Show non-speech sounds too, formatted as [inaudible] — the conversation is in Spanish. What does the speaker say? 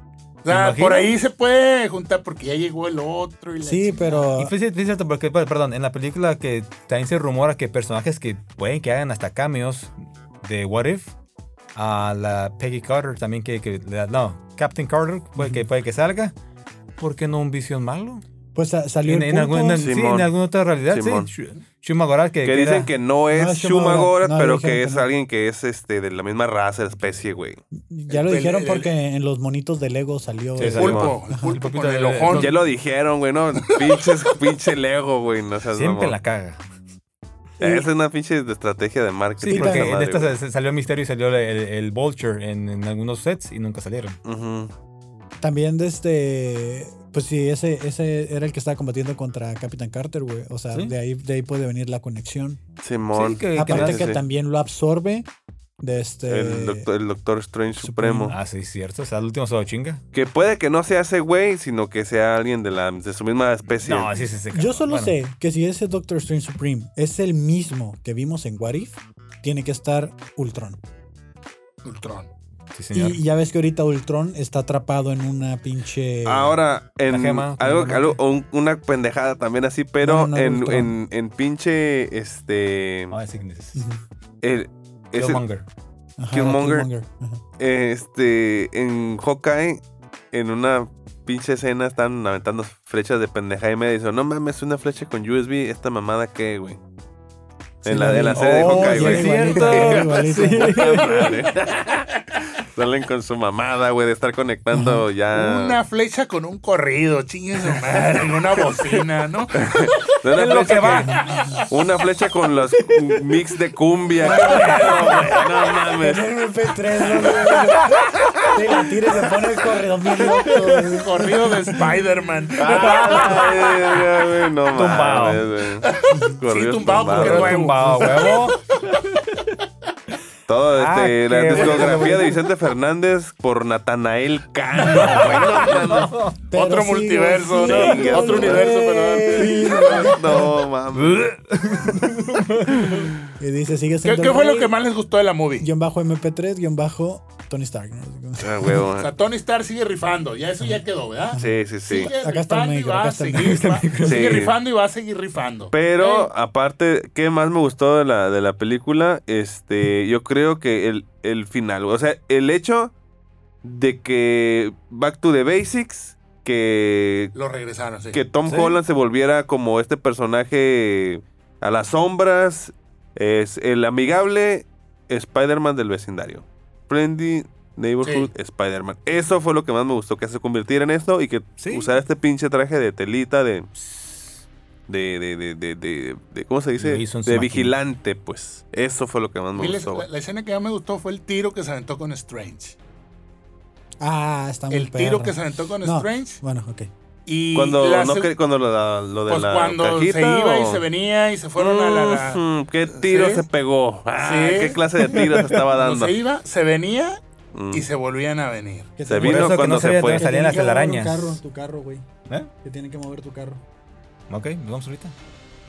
O sea, ¿Te por imaginas? ahí se puede juntar porque ya llegó el otro y la Sí, chingada. pero. Y fue cier- fue cierto, porque, per- perdón, en la película que también se rumora que personajes que pueden que hagan hasta cameos de What If, a la Peggy Carter también que, que le da- no, Captain Carter puede que, puede que salga. ¿Por qué no un visión malo? Pues sa- salió En, el en pulpo. alguna, sí, en Simón. alguna otra realidad, Simón. sí. Shu- Shumagorat que, Que que era- dicen que no es No es Shuma Shumagorat, Gorath, no, pero dijeron que que es no. alguien que es este de la misma raza, especie, güey. Ya lo El- dijeron el- porque en los monitos de Lego salió. Sí, El salió. pulpo, el El pulpo pulpito con el del- ojón. Ya lo dijeron, güey, no, pinches, pinche Lego, güey. No seas siempre mamón. la caga. Esa Eh, es una pinche de estrategia de marketing. Sí, Pita. porque esa en madre, esta güey. se- se salió Misterio y salió el, el Vulture en, en algunos sets y nunca salieron. Ujú. También de este. Pues sí, ese, ese era el que estaba combatiendo contra Capitán Carter, güey. O sea, Sí. de, ahí, de ahí puede venir la conexión. Simón. Sí, que- Aparte sí, que sí. también lo absorbe De este. El doctor, el doctor Strange Supremo. Supremo. Ah, sí, cierto. O sea, el último se lo chinga. Que puede que no sea ese güey, sino que sea alguien de, la, de su misma especie. No, sí, sí, sí. Yo cabrón. solo Bueno, sé que si ese Doctor Strange Supreme es el mismo que vimos en What If, tiene que estar Ultron. Ultron. Sí, señor. Y ya ves que ahorita Ultron está atrapado en una pinche. Ahora, en gema, algo, algo- obviamente. un- una pendejada también así, pero No, no, en, Ultron. en, en pinche, este, Ah, sí, sí, sí. Ujú. el- ese- Killmonger. Ajá, Killmonger. Ajá. este, en Hawkeye, en una pinche escena están aventando flechas de pendeja y me dice, no mames, una flecha con USB, esta mamada qué, güey. Sí, en, la, vi. en la serie de Oh, Hawkeye, sí, güey. es igualito, igualito. cierto. [laughs] Madre. [laughs] Salen con su mamada, güey, de estar conectando ya. Una flecha con un corrido, chingue su madre, en una bocina, ¿no? de una Es lo flecha que con- va. Una flecha con los cu- mix de cumbia. qué pedo, güey. No mames. Tener un MP3, ¿no? Te la tires, se pone el corredor bien loco, güey. El corrido de Spider-Man. Ah, verga, güey, no Tumbao. mames, güey. Corridos tumbao, porque tumbados. no hay- [laughs] Tumbado, huevo. Todo este, Ah, la qué discografía bueno. de Vicente Fernández por Natanael [laughs] Cano. güey. No, no, no. [laughs] Pero Otro sigo, multiverso, sigo, ¿no? güey. Otro universo, No mames. Y dice, sigue ¿Qué, siendo. qué fue rey, lo que más les gustó de la movie? Guión bajo MP3, guión bajo Tony Stark. ¿no? Ah, huevo. O sea, Tony Stark sigue rifando, ya eso ya quedó, ¿verdad? Sí, sí, sí. Sigue Acá está el rifando y micro, va acá a está el seguir, micro. va- sigue Sí. rifando y va a seguir rifando. Pero Ey, aparte, ¿qué más me gustó de la, de la película? Este, yo creo que el, el final, o sea, el hecho de que Back to the Basics, que, lo regresaron, sí. que Tom Sí. Holland se volviera como este personaje a las sombras, es el amigable Spider-Man del vecindario. Friendly Neighborhood Spider-Man. Eso fue lo que más me gustó, que se convirtiera en esto y que Sí. usara este pinche traje de telita de de, de, de, de, de, de- ¿cómo se dice? Lo hizo en su De máquina. vigilante, pues. Eso fue lo que más A me mí les- gustó. la, güey. la escena que más me gustó fue el tiro que se aventó con Strange. Ah, está muy El tiro perro. que se aventó con No, Strange. Bueno, ok. Y Cuando, la no se- cre- cuando lo, la- lo de pues la cuando cajita, se iba y ¿o? se venía y se fueron a la... la- Ujú, ¿Qué tiro ¿Sí? se pegó? Ah, Sí. ¿Qué clase de [laughs] tiro se estaba cuando dando? se iba, se venía Mm. y se volvían a venir. Que Se te- vino Por eso que cuando no se sabía fue. dónde salían las que tienen que mover telarañas. Tu carro, tu carro, güey. ¿Eh? Que tienen que mover tu carro. Ok, nos vamos ahorita.